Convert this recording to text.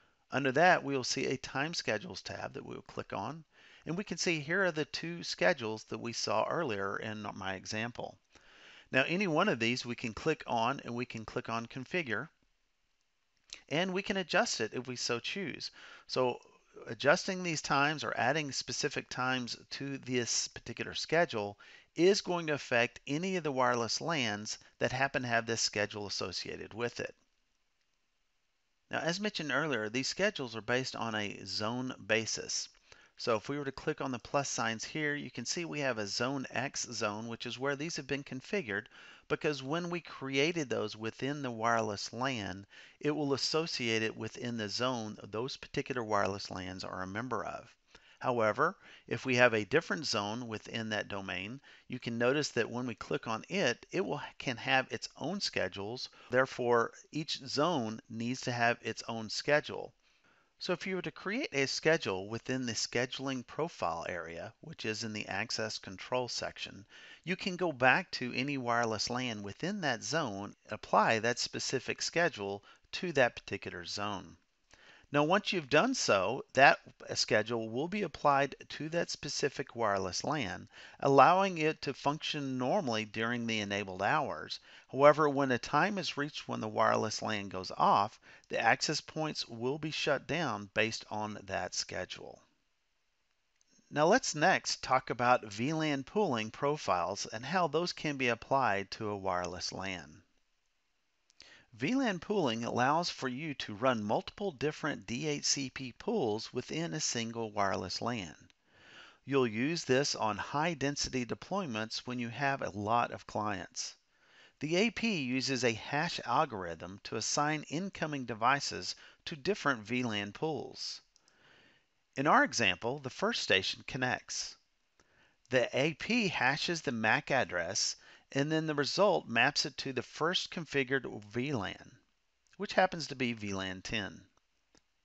Under that, we will see a Time Schedules tab that we will click on. And we can see here are the two schedules that we saw earlier in my example. Now any one of these we can click on and we can click on Configure and we can adjust it if we so choose. So adjusting these times or adding specific times to this particular schedule is going to affect any of the wireless LANs that happen to have this schedule associated with it. Now, as mentioned earlier, these schedules are based on a zone basis. So if we were to click on the plus signs here, you can see we have a zone X zone, which is where these have been configured because when we created those within the wireless LAN, it will associate it within the zone those particular wireless LANs are a member of. However, if we have a different zone within that domain, you can notice that when we click on it, it will can have its own schedules. Therefore, each zone needs to have its own schedule. So if you were to create a schedule within the scheduling profile area, which is in the access control section, you can go back to any wireless LAN within that zone, apply that specific schedule to that particular zone. Now, once you've done so, that uh, schedule will be applied to that specific wireless LAN, allowing it to function normally during the enabled hours. However, when a time is reached when the wireless LAN goes off, the access points will be shut down based on that schedule. Now let's next talk about VLAN pooling profiles and how those can be applied to a wireless LAN. VLAN pooling allows for you to run multiple different DHCP pools within a single wireless LAN. You'll use this on high density deployments when you have a lot of clients. The AP uses a hash algorithm to assign incoming devices to different VLAN pools. In our example, the first station connects. The AP hashes the MAC address and then the result maps it to the first configured VLAN, which happens to be VLAN 10.